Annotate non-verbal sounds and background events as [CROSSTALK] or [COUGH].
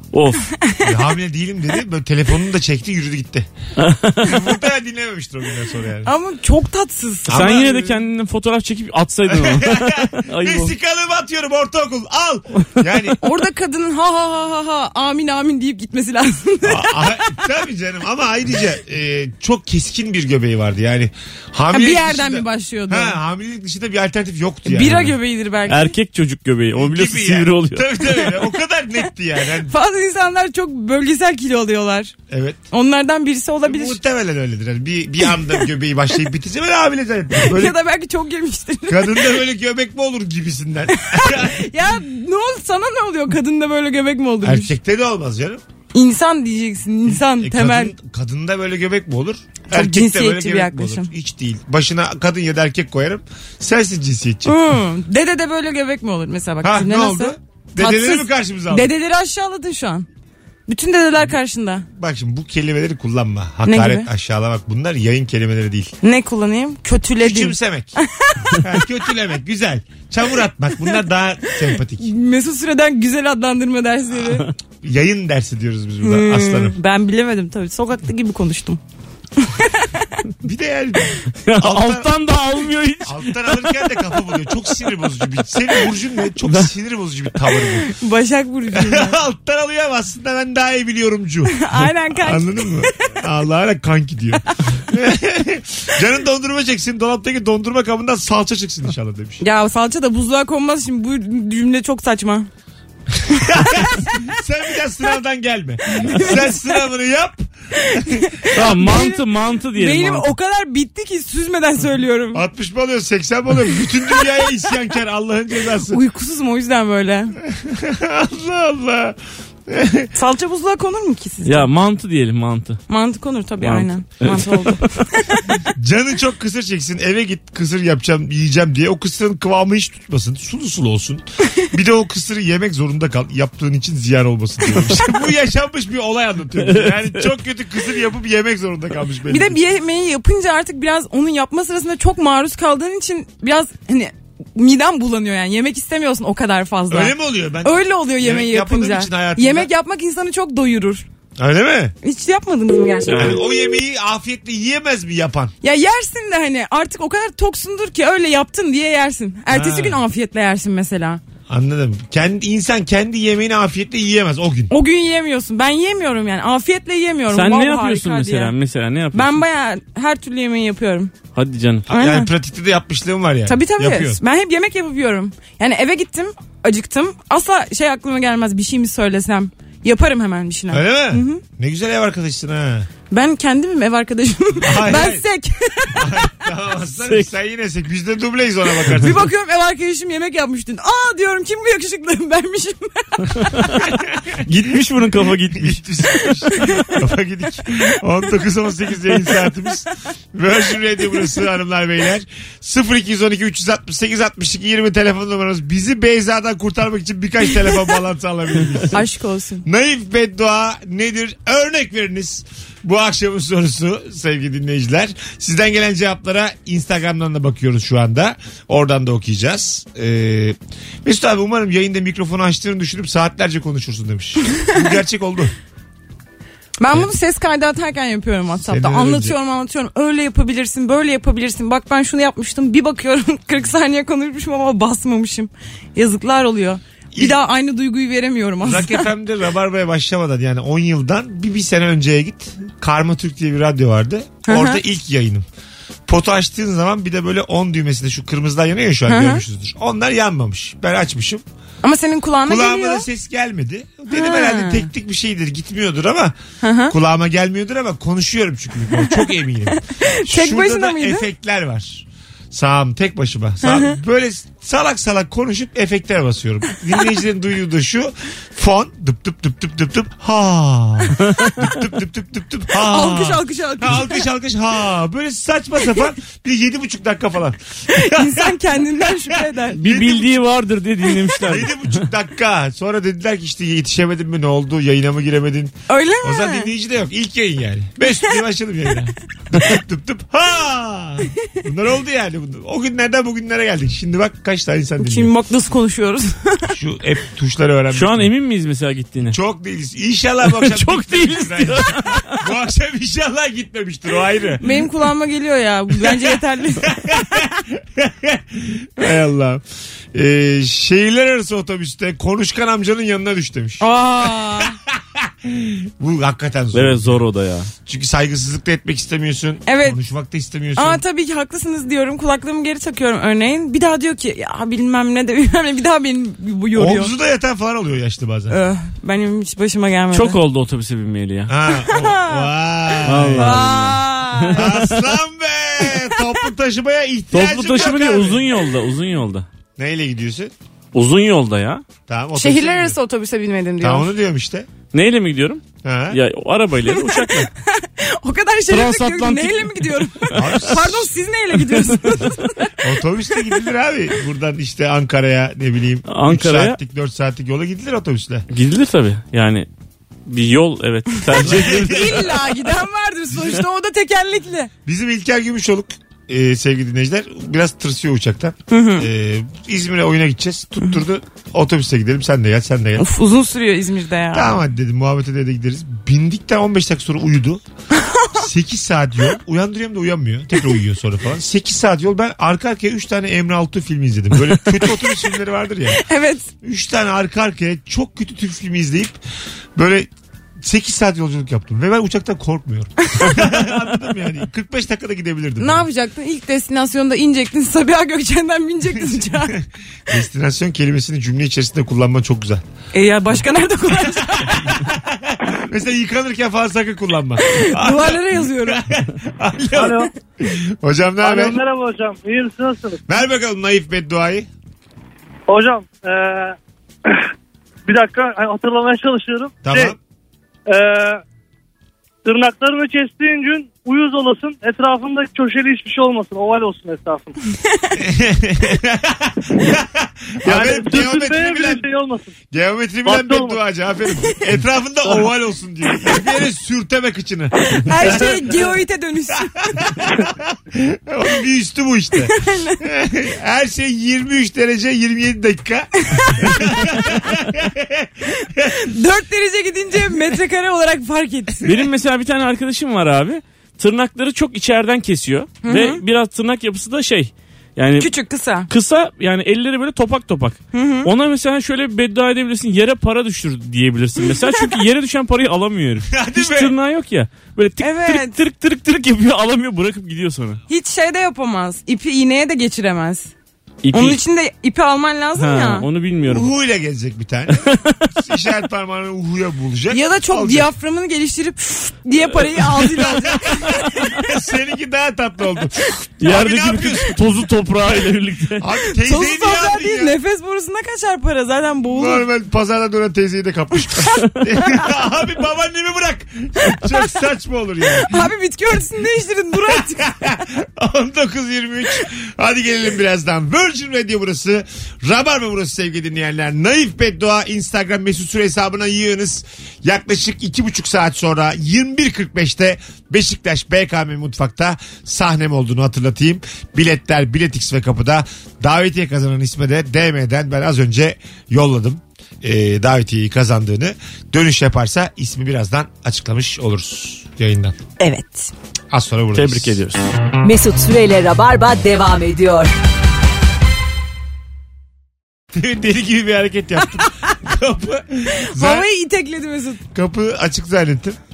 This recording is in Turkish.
Of. E, hamile değilim dedi. Böyle telefonunu da çekti yürüdü [LAUGHS] gitti. Muhtemelen dinlememiştir o günden sonra yani. Ama çok tatsız. Ama- Sen yine de kendini fotoğraf çekip [LAUGHS] atsaydın onu. Ayıp oldu. Vesikalığımı atıyorum ortaokul al. Yani Orada kadının ha ha ha ha ha amin amin deyip gitmesi lazım. a- a- tabii canım ama ayrıca e, çok keskin bir göbeği vardı yani. Ha, Hamile bir yerden mi başlıyordu? Ha, hamilelik dışında bir alternatif yoktu yani. Bira göbeğidir belki. Erkek çocuk göbeği. O biliyorsun Gibi sivri yani. oluyor. Tabii tabii. O kadar netti yani. [LAUGHS] Hani- Bazı insanlar çok bölgesel kilo alıyorlar. evet. Onlardan birisi olabilir. Muhtemelen öyledir. Yani bir, bir anda göbeği başlayıp bitince ben hamile zannettim. Böyle [LAUGHS] Ya da belki [LAUGHS] çok yemiştir. kadında böyle göbek mi olur [LAUGHS] gibisinden. ya ne oldu sana ne oluyor? Kadında böyle göbek mi oldu? Erkekte de olmaz canım. İnsan diyeceksin. insan E, temel. kadın, kadında böyle göbek mi olur? Erkekte böyle cinsiyetçi bir göbek mi yaklaşım. olur? Hiç değil. Başına kadın ya da erkek koyarım. Sensin cinsiyetçi. Hmm. Dede de böyle göbek mi olur mesela bak ha cümle ne nasıl? oldu? Dedeleri Tatsız. mi karşımıza aldın? Dedeleri aşağıladın şu an. Bütün dedeler karşında. Bak şimdi bu kelimeleri kullanma. Ne Hakaret, gibi? aşağılamak bunlar yayın kelimeleri değil. Ne kullanayım? Kötüledim. Küçümsemek. Ha, kötülemek güzel. Çamur atmak bunlar daha sempatik. Mesut Süre'den güzel adlandırma dersleri. Yayın dersi diyoruz biz burada Hmm, [LAUGHS] aslanım. Ben bilemedim tabii. Sokakta gibi konuştum. Bir de yani [LAUGHS] Alttan da [LAUGHS] almıyor hiç. alttan alırken de kafa buluyor. Çok sinir bozucu bir. Senin burcun ne? Çok sinir bozucu bir tavır bu. [LAUGHS] Başak Burcu'yum. alttan alıyor ama aslında ben daha iyi biliyorumcu. Aynen kanka. Anladın mı? Allah'a kanki diyor. [LAUGHS] Canın dondurma çeksin. Dolaptaki dondurma kabından salça çıksın inşallah demiş. Ya salça da buzluğa konmaz şimdi bu cümle çok saçma. Sen bir daha sınavdan gelme. Sen sınavını yap. Tamam mantı mantı diyelim. Beynim mantı. o kadar bitti ki süzmeden söylüyorum. 60 mı alıyorsun? 80 mi alıyorsun? Bütün dünyaya isyankar Allah'ın cezası. Uykusuzum o yüzden böyle. Allah Allah. Salça buzluğa konur mu ki siz? Ya mantı diyelim mantı. Mantı konur tabii Mantı. aynen. Mantı oldu. [LAUGHS] Canı çok kısır çeksin eve git kısır yapacağım yiyeceğim diye o kısırın kıvamı hiç tutmasın sulu sulu olsun. Bir de o kısırı yemek zorunda kal yaptığın için ziyan olmasın diyorum. İşte bu yaşanmış bir olay anlatıyor. bize. Yani çok kötü kısır yapıp yemek zorunda kalmış belli. Bir de ki. bir yemeği yapınca artık biraz onun yapma sırasında çok maruz kaldığın için biraz hani midem bulanıyor yani. Yemek istemiyorsun o kadar fazla. Öyle mi oluyor ben? Öyle oluyor yemeği Yemek yapmadığım yapınca. için hayatımda- Yemek yapmak insanı çok doyurur. Öyle mi? Hiç yapmadınız mı gerçekten? Yani o yemeği afiyetle yiyemez mi yapan? Ya yersin de hani artık o kadar toksundur ki öyle yaptın diye yersin. Ertesi Ha. gün afiyetle yersin mesela. Anladım. Kendi insan kendi yemeğini afiyetle yiyemez o gün. O gün yiyemiyorsun. Ben yiyemiyorum yani. Afiyetle yiyemiyorum. Sen Vav, ne yapıyorsun harika mesela? diye. Mesela ne yapıyorsun? Ben baya her türlü yemeği yapıyorum. Hadi canım. Yani Aynen. pratikte de yapmışlığım var yani. Tabii tabii. Yapıyorsun. Ben hep yemek yapıyorum. Yani eve gittim, acıktım. Asla şey aklıma gelmez bir şey mi söylesem. Yaparım hemen bir şeyler. Öyle mi? Ne güzel ev arkadaşısın ha. Ben kendimim ev arkadaşım. Hayır, ben hayır. sek. [LAUGHS] Tamam aslanım, sen yine sek. Biz de dubleyiz ona bakarsın. bir bakıyorum ev arkadaşım yemek yapmış dün. Aa diyorum kim bu yakışıklı [LAUGHS] benmişim. Gitmiş bunun kafa gitmiş. [LAUGHS] Gitmiş. Kafa gidik. 19-18 yayın saatimiz. Virgin Radio burası hanımlar beyler. 0212 368 62 20 telefon numaramız. Bizi Beyza'dan kurtarmak için birkaç telefon bağlantısı alabilir miyiz? Aşk olsun. Naif beddua nedir? Örnek veriniz. Bu akşamın sorusu sevgili dinleyiciler. Sizden gelen cevaplara Instagram'dan da bakıyoruz şu anda. Oradan da okuyacağız. Ee, Mesut abi umarım yayında mikrofonu açtığını düşünüp saatlerce konuşursun demiş. [LAUGHS] Bu gerçek oldu. Ben bunu ses kaydı atarken yapıyorum WhatsApp'ta. Senden Anlatıyorum anlatıyorum. Öyle yapabilirsin, böyle yapabilirsin. Bak ben şunu yapmıştım. Bir bakıyorum [LAUGHS] 40 saniye konuşmuşum ama basmamışım. Yazıklar oluyor. Bir daha aynı duyguyu veremiyorum aslında. Rock FM'de Rabarba'ya başlamadan yani 10 yıldan bir, bir sene önceye git. Karma Türk diye bir radyo vardı. Hı hı. Orada ilk yayınım. Potu açtığın zaman bir de böyle 10 düğmesinde şu kırmızılar yanıyor ya şu an Hı hı. görmüşsünüzdür. Onlar yanmamış. Ben açmışım. Ama senin kulağına Kulağıma geliyor. da şey- ses gelmedi. Dedim herhalde teknik bir şeydir gitmiyordur ama kulağıma gelmiyordur ama konuşuyorum çünkü mikrofona. çok eminim. [LAUGHS] Tek Şurada başına da mıydı? efektler var. Sağım tek başıma. Sağım. Böyle salak salak konuşup efektlere basıyorum. Dinleyicilerin duyduğu da şu. Fon dıp dıp dıp dıp dıp dıp ha. dıp dıp dıp dıp dıp dıp ha. Alkış alkış alkış. Ha, alkış alkış ha. Böyle saçma sapan bir yedi buçuk dakika falan. İnsan kendinden [LAUGHS] şüphe eder. Bir bildiği vardır diye dinlemişler. Yedi buçuk dakika. Sonra dediler ki işte yetişemedin mi ne oldu? Yayına mı giremedin? Öyle O zaman mi? dinleyici de yok. İlk yayın yani. Beş diye başladım yayına. Tıp tıp tıp tıp. Ha! Bunlar oldu yani. Bunlar- O günlerden bugünlere geldik. Şimdi bak kaç tane insan dinliyor. Şimdi bak nasıl konuşuyoruz. [LAUGHS] Şu hep tuşları öğrenmek. Şu an emin miyiz mesela gittiğine? çok değiliz. İnşallah bu akşam [LAUGHS] Çok gitmemiştir. [LAUGHS] bu akşam inşallah gitmemiştir o ayrı. Benim kulağıma geliyor ya. Bu [LAUGHS] Bence yeterli. Hay Allah. Ee, şehirler arası otobüste konuşkan amcanın yanına düş demiş. Aa. Bu hakikaten zor. Evet zor o da ya. Çünkü saygısızlık da etmek istemiyorsun. Evet. Konuşmak da istemiyorsun. Ama tabii ki haklısınız diyorum. Kulaklığımı geri takıyorum örneğin. Bir daha diyor ki ya bilmem ne de bilmem ne. Bir daha beni bu yoruyor. Omzu da yatan falan oluyor yaşlı bazen. Öh, benim hiç başıma gelmedi. Çok oldu otobüse binmeyeli ya. Ha, [LAUGHS] o- vay. Allah. [LAUGHS] Vay. Aslan be. [LAUGHS] Toplu taşımaya ihtiyacım Toplu taşıma yok değil abi. uzun yolda uzun yolda. Neyle gidiyorsun? Uzun yolda ya. Tamam, otobüse Şehirler gidiyorum. arası otobüse binmedim diyor. Tamam onu diyorum işte. Neyle mi gidiyorum? Ha. Ya o arabayla ya da uçakla. O kadar şerefli ki Transatlantik. neyle mi gidiyorum? [LAUGHS] Abi, Pardon siz neyle gidiyorsunuz? otobüsle gidilir abi. Buradan işte Ankara'ya ne bileyim. Ankara'ya? 3 saatlik 4 saatlik yola gidilir otobüsle. Gidilir tabii. Yani bir yol evet tercih [LAUGHS] edilir. İlla giden vardır sonuçta o da tekerlekli. Bizim İlker Gümüşoluk e, sevgili dinleyiciler biraz tırsıyor uçaktan. E, İzmir'e oyuna gideceğiz. Tutturdu otobüse gidelim sen de gel sen de gel. Of uzun sürüyor İzmir'de ya. Tamam hadi dedim muhabbet ede de gideriz. Bindikten 15 dakika sonra [LAUGHS] uyudu. 8 saat yol. Uyandırıyorum da uyanmıyor. Tekrar uyuyor sonra falan. 8 saat yol. Ben arka arkaya 3 tane Emre Altuğ filmi izledim. Böyle [LAUGHS] kötü otobüs filmleri vardır ya. Evet. 3 tane arka arkaya çok kötü Türk filmi izleyip böyle 8 saat yolculuk yaptım. Ve ben uçaktan korkmuyorum. [LAUGHS] Anladım yani. 45 dakikada gidebilirdim. Ne yapacaktın? İlk destinasyonda inecektin. Sabiha Gökçen'den binecektin uçağa. Destinasyon kelimesini cümle içerisinde kullanman çok güzel. e ya başka nerede kullanacaksın? Mesela yıkanırken falan sakın kullanma. Duvarlara yazıyorum. [LAUGHS] Alo. Hocam ne haber? merhaba hocam. İyi misiniz? Nasılsınız? Ver bakalım naif bedduayı. Hocam eee, [COUGHS] bir dakika hani hatırlamaya çalışıyorum. Tamam. Şey, eee, tırnaklarını kestiğin gün uyuz olasın. Etrafında köşeli hiçbir şey olmasın. Oval olsun etrafın. [LAUGHS] Aferin, geometri sürtünmeye bilen, bile şey olmasın. geometri bilen Baktı bir olmadı. duacı aferin. Etrafında oval olsun diyor. Bir yere sürteme kıçını. Her şey geoite dönüşsün. Onun bir üstü bu [LAUGHS] işte. Her şey 23 derece 27 dakika. 4 derece gidince metrekare olarak fark etsin. Benim mesela bir tane arkadaşım var abi. Tırnakları çok içeriden kesiyor. Ve biraz tırnak yapısı da şey. Yani Küçük kısa. kısa yani elleri böyle topak topak. Ona mesela şöyle bir beddua edebilirsin. Yere para düşür diyebilirsin mesela. [LAUGHS] Çünkü yere düşen parayı alamıyor herif. Hadi Hiç be. tırnağı yok ya. Böyle tık Evet. tırık tırık tırık tırık yapıyor alamıyor bırakıp gidiyor sonra. Hiç şey de yapamaz. İpi iğneye de geçiremez. İpi- Onun için de ipi alman lazım şey- Ha, ya. Onu bilmiyorum. Uhu ile gelecek bir tane. İşaret parmağını uhuya bulacak. Ya da çok Alacak. diyaframını geliştirip [LAUGHS] diye parayı ağzıyla [LAUGHS] alacak. [LAUGHS] Seninki daha tatlı oldu. Abi ne Yerdeki yapıyorsun? bütün [LAUGHS] tozu toprağı ile birlikte. Abi Tozu teyzeyi niye toprağı değil aldın ya? nefes borusuna kaçar para zaten boğulur. Normal pazarda dönen teyzeyi de kapmış. [LAUGHS] Abi babaannemi bırak. Çok saçma olur yani. Abi [LAUGHS] [LAUGHS] bitki örtüsünü değiştirin dur artık. 19.23. Hadi gelelim birazdan. Virgin Virgin Radio burası. Rabarba burası sevgili dinleyenler. Naif Beddua Instagram mesut süre hesabına yığınız. Yaklaşık iki buçuk saat sonra 21.45'te Beşiktaş BKM Mutfak'ta sahnem olduğunu hatırlatayım. Biletler Biletix ve kapıda. Davetiye kazanan isme de DM'den ben az önce yolladım. E, davetiyeyi kazandığını dönüş yaparsa ismi birazdan açıklamış oluruz yayından. Evet. Az sonra buradayız. [LAUGHS] Tebrik ediyoruz. Mesut Süreyle Rabarba devam ediyor. [LAUGHS] Deli gibi bir hareket [LAUGHS] yaptım. kapı, zan- Havayı itekledi Mesut. kapı açık zannettim.